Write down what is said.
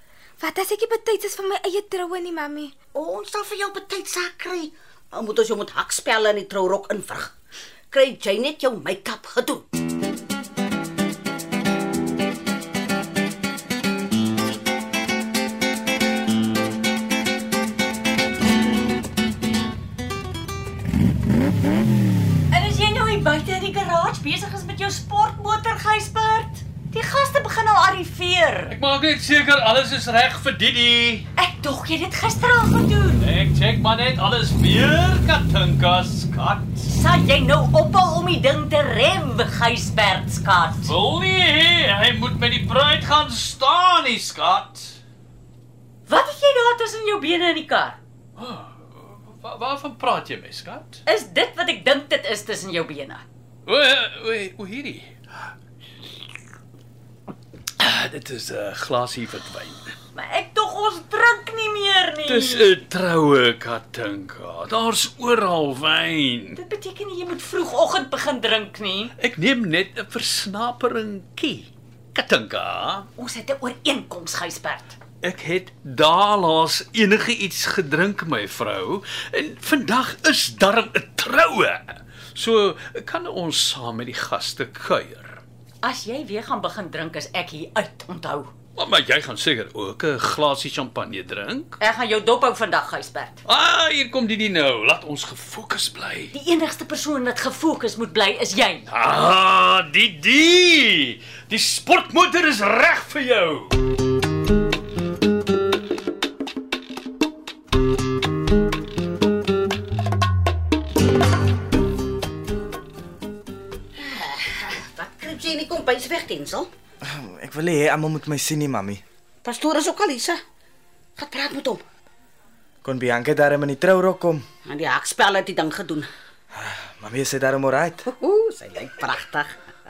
Wat as ek nie betyds is vir my eie troue nie, mami? O, ons sal vir jou betyds saak kry. Nou moet ons jou met hakspelle in die trourok invrug. Kry jy net jou make-up gedoen. En as jy nou hier buite in die garage besig is met jou sportmotor gysbert, die gaste begin al arriveer. Ek maak net seker alles is reg vir Didi. Ek dog jy het dit gisteraand gedoen. Ek check maar net alles weer, Katinka skat. Sal jy nou ophou om die ding te rem, gysbert skat? Wil nie hê hy moet met die bruid gaan staan nie, skat. Wat het jy daar tussen jou bene in die kar? Wa waarvan praat jy, my skat? Is dit wat ek dink dit is tussen jou bene? O, eh, o, o hierdie. Ah, Dit is 'n uh, glasie witwyn. Maar ek dog ons drink nie meer nie. Dis 'n troue Katinka. Daar's oral wyn. Dit beteken nie jy moet vroegoggend begin drink nie. Ek neem net 'n versnaperingkie. Katinka. Ons het 'n ooreenkoms, gysbert. Ek het daalaas enige iets gedrink my vrou en vandag is darm 'n troue. So kan ons saam met die gaste kuier. As jy weer gaan begin drink, is ek hier uit, onthou. Maar, maar jy gaan seker ook 'n glasie champagne drink. Ek gaan jou dop hou vandag, Gysbert. Ah, hier kom Didi nou. Laat ons gefokus bly. Die enigste persoon wat gefokus moet bly is jy. Ah, Didi! Die sportmotor is reg vir jou. Wat kruip jy in die kombuis weg, Tensel? Ek Ehm, wil hê almal moet my sien nie, mami. Pastoor is ook al Isa. Gaan praat met hom. Kon Bianca daar in die trourok kom? En die hakspel het die ding gedoen. Mami, is sy daar alright? Ooh, sy lyk pragtig.